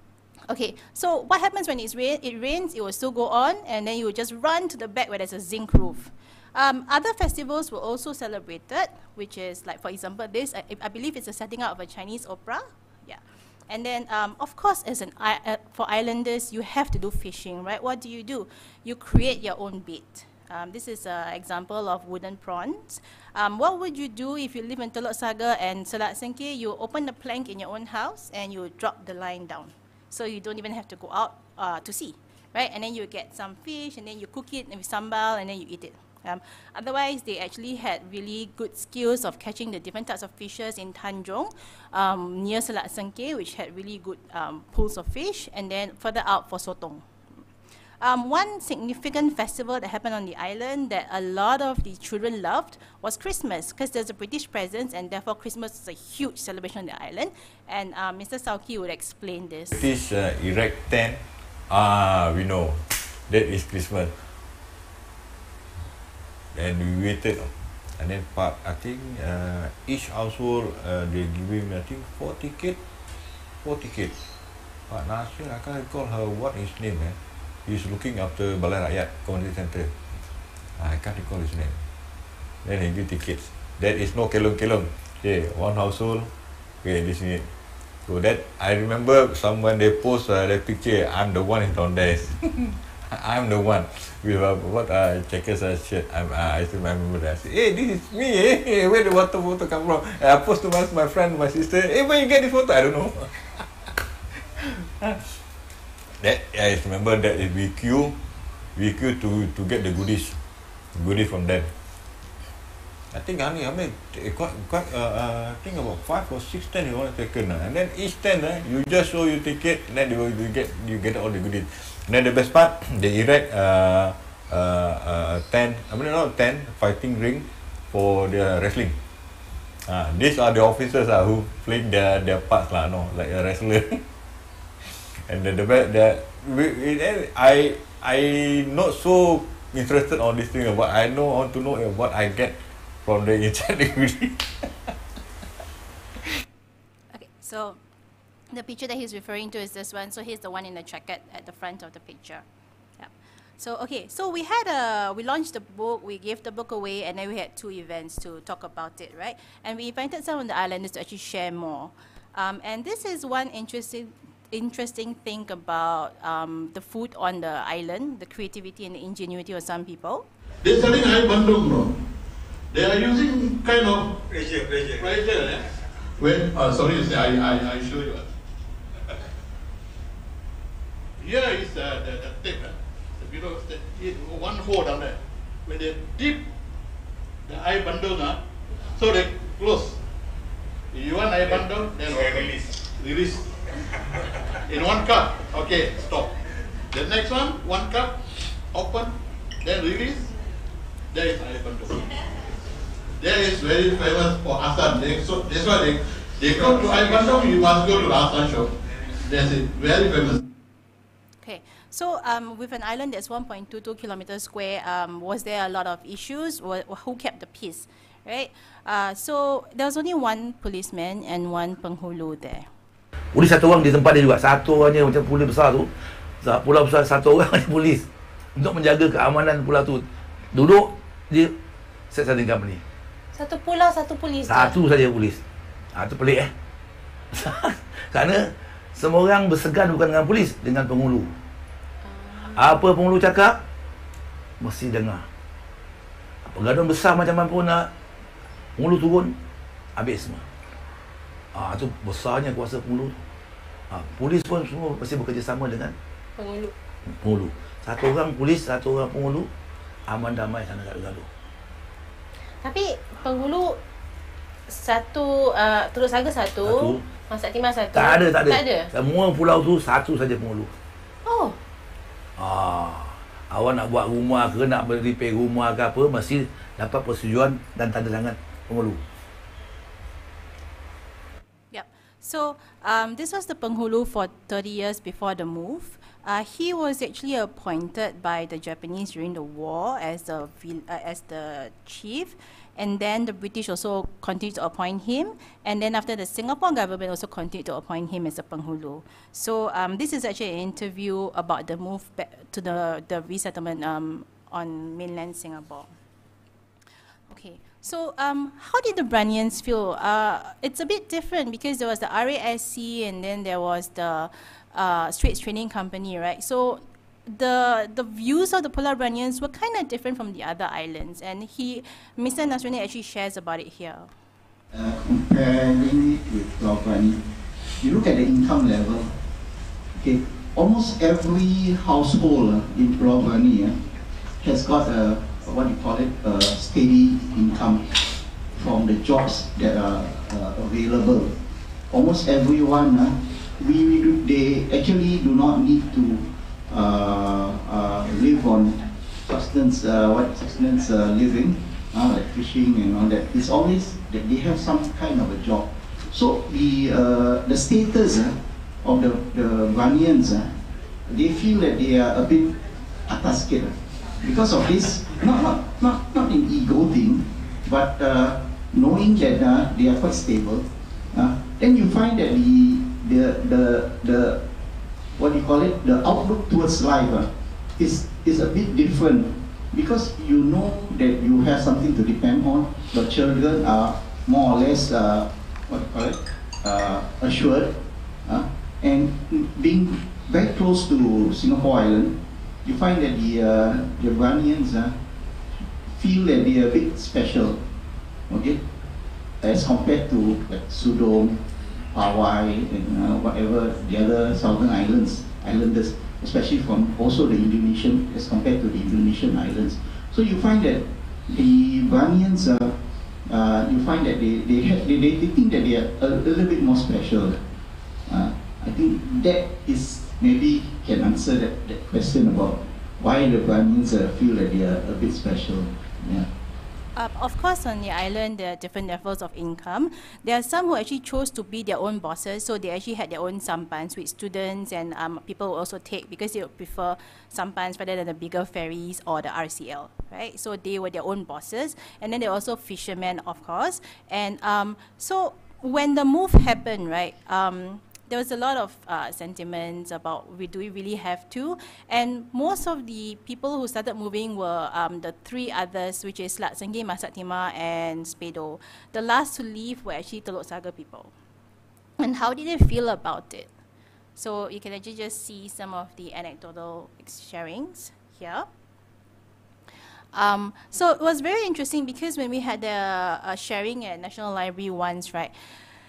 Okay, so what happens when it's rain, it rains, it will still go on, and then you will just run to the back where there's a zinc roof. Um, other festivals were also celebrated, which is like, for example, this, I, I believe it's a setting out of a Chinese opera. Yeah. And then, um, of course, as an uh, for islanders, you have to do fishing, right? What do you do? You create your own bait. Um, this is an example of wooden prawns. Um, what would you do if you live in Telok Saga and Selat Sengkeh? You open the plank in your own house and you drop the line down so you don't even have to go out uh, to sea, right? And then you get some fish, and then you cook it with sambal, and then you eat it. Um, otherwise, they actually had really good skills of catching the different types of fishes in Tanjong, um, near Selat Sengkeh, which had really good um, pools of fish, and then further out for Sotong. Um, one significant festival that happened on the island that a lot of the children loved was Christmas, because there's a British presence, and therefore Christmas is a huge celebration on the island. And uh, Mr. Sauki would explain this. British uh, erect tent, ah, we know, that is Christmas. And we waited, and then part, I think uh, each household uh, they give him I think four tickets, four tickets. But Nasir, I can't recall her what his name. Eh? He's looking after Balai Rakyat Community Centre. I can't recall his name. Then he give tickets. That is no kelong-kelong. Okay, one household. Okay, this is it. So that, I remember someone, they post uh, that picture, I'm the one down there. I'm the one with uh, what uh, checkers uh, shirt. I'm, uh, I still remember that. I said, hey, this is me. Eh? Where the water photo come from? And I post to my, my friend, my sister. Hey, where you get this photo? I don't know. that I remember that is we queue, we queue to to get the goodies, goodies from them. I think I mean, I mean quite quite uh, uh, I think about five or six ten you want to taken uh, and then each ten uh, you just show your ticket and then you, you get you get all the goodies. And then the best part they erect uh, uh, uh, ten I mean not ten fighting ring for the wrestling. Uh, these are the officers uh, who playing their their parts lah, no, like a wrestler. and the the the we, then I I not so interested on this thing but I know want to know what I get from the internet okay, so the picture that he's referring to is this one. So here's the one in the jacket at the front of the picture. Yeah. So okay, so we had a we launched the book, we gave the book away, and then we had two events to talk about it, right? And we invited some of the islanders to actually share more. Um, and this is one interesting interesting thing about um, the food on the island, the creativity and the ingenuity of some people. They're selling high bandung, no? They are using kind of pressure, pressure. pressure eh? When, uh, sorry, I, I, I show you. Here is uh, the, the tape, uh, the below, the, one hole down there. When they dip the air bandung, uh, so they close. You want air bandung, then release. Release in one cup. Okay, stop. The next one, one cup, open, then release. There is air bandung. There is very famous for Hassan. They, so that's why they, they go to bandung, you must go to Hassan shop. That's it, very famous. Okay, so um, with an island that's 1.22 kilometers square, um, was there a lot of issues? Who kept the peace, right? Uh, so there was only one policeman and one penghulu there. Polis satu orang di tempat dia juga. Satu orangnya macam polis besar tu. Pulau besar satu orang ni polis. Untuk menjaga keamanan pulau tu. duduk di set setting company. Satu pulau, satu polis. Satu saja polis. Ha, tu pelik eh. Kerana semua orang bersegan bukan dengan polis, dengan penghulu. Apa penghulu cakap, mesti dengar. Pergaduhan besar macam mana pun nak penghulu turun, habis semua. Ah ha, tu besarnya kuasa penghulu. Ha, polis pun semua mesti bekerjasama dengan penghulu. Penghulu. Satu orang polis, satu orang penghulu, aman damai sana tak gaduh. Tapi penghulu satu uh, Teluk Saga satu, satu. Masak Timah satu. Tak ada, tak ada. Tak ada. Semua pulau tu satu saja penghulu. Oh. Ah, awak nak buat rumah ke nak repair rumah ke apa mesti dapat persetujuan dan tanda tangan penghulu. So um, this was the penghulu for 30 years before the move. Uh, he was actually appointed by the Japanese during the war as the uh, as the chief, and then the British also continued to appoint him, and then after the Singapore government also continued to appoint him as a penghulu. So um, this is actually an interview about the move back to the the resettlement um, on mainland Singapore. So um, how did the Branians feel? Uh, it's a bit different because there was the RASC and then there was the uh, Straits Trading Company, right? So the the views of the Pulau Branians were kind of different from the other islands, and he, Mr. Nasrani actually shares about it here. Uh, comparing it with Pulau Brani, you look at the income level. Okay, almost every household uh, in Pulau Brani uh, has got a what do you call it a steady income from the jobs that are uh, available. Almost everyone. Uh, we, we do, they actually do not need to uh, uh, live on sustenance, uh, what sustenance uh, living, uh, like fishing and all that. It's always that they have some kind of a job. So the uh, the status uh, of the the Branians, uh, they feel that they are a bit atas because of this. Not not not not an ego thing, but uh, knowing that uh, they are quite stable. Uh, then you find that the the the the what do you call it the outlook towards life uh, is is a bit different because you know that you have something to depend on the children are more or less uh, what do you call it uh, assured uh, and being very close to Singapore Island you find that the uh, the Branians uh, feel that they are a bit special okay as compared to like Sudong Hawaii and uh, whatever the other southern islands, islanders, especially from also the Indonesian as compared to the Indonesian islands. So you find that the Branians, uh, you find that they, they, have, they, they, think that they are a, little bit more special. Uh, I think that is maybe can answer that, that question about why the Branians uh, feel that they are a bit special. Yeah. Uh, of course, on the island, there are different levels of income. There are some who actually chose to be their own bosses, so they actually had their own sampans with students and um, people will also take because they would prefer sampans rather than the bigger ferries or the RCL, right? So they were their own bosses. And then there are also fishermen, of course. And um, so when the move happened, right, um, there was a lot of uh, sentiments about we do we really have to, and most of the people who started moving were um, the three others, which is Masak Timah, and Spedo. The last to leave were actually Teluk Saga people. And how did they feel about it? So you can actually just see some of the anecdotal sharings here. Um, so it was very interesting because when we had the uh, sharing at National Library once, right,